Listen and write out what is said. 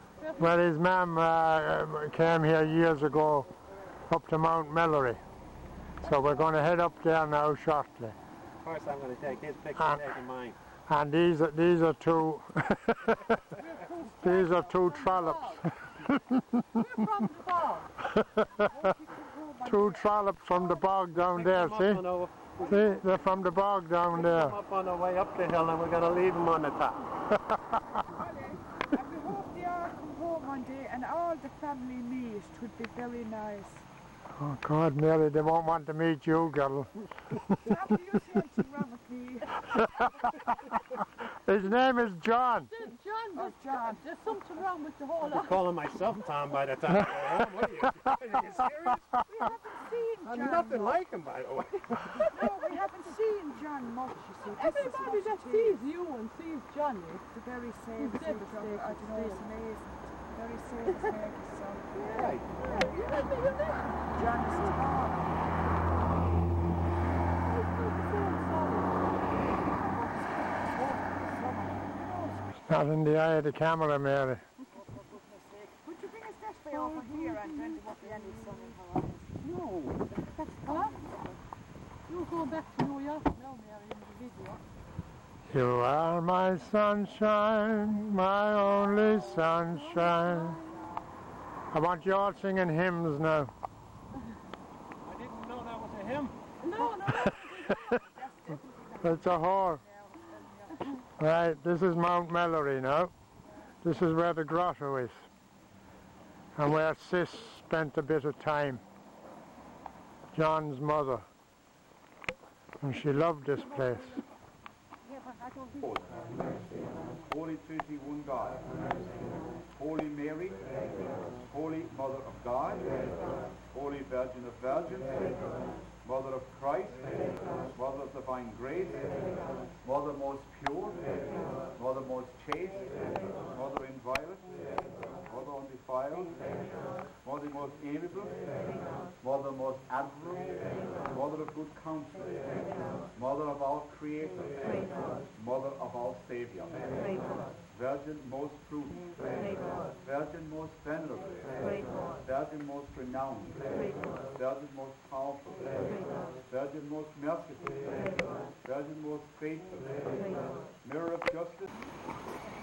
where his mom uh, came here years ago, up to Mount Melleray. So we're going to head up there now shortly. Of course, I'm going to take his picture, taking mine. And these are these are two these are two trollops, We're from the bog. two trollops from the bog down there. See, our- see, they're from the bog down there. up on our way up the hill and we're going to leave them on the top. And eh, we hope they all come home one day and all the family meet. It would be very nice. Oh God, Mary, they won't want to meet you, girl. How do you say something wrong with me? His name is John. John, Oh, John. there's something wrong with the whole I'll be calling myself Tom by the time I go home. What are you, are you serious? Seen I'm John nothing much. like him, by the way. No, we haven't seen John much, you see. This Everybody what that sees you and sees Johnny, It's The very same He's thing. devastated I don't know, it's amazing. Very same as Right. John tall. Not in the eye of the camera, Mary. Would you bring us that way over here and then there won't be any sun in her eyes? No, that's huh? You go back to New York now, Mary, in the video. You are my sunshine, my only sunshine. I want you all singing hymns now. I didn't know that was a hymn. No, no, It's a whore. Right, this is Mount Melleray now. This is where the grotto is. and where Sis spent a bit of time. John's mother. And she loved this place. Holy Trinity, one God. Holy Mary, Holy Mother of God, Holy Virgin of Virgins, Mother of Christ, Mother of Divine Grace, Mother most pure, Mother most chaste, Mother inviolate, Mother undefiled, Mother most amiable, Mother most admirable, Mother of good counsel, Mother of our Creator, Mother of our Savior, Virgin most prudent, Virgin most venerable, Virgin most renowned, Virgin most powerful, Virgin most merciful, Virgin most faithful, Mirror of justice,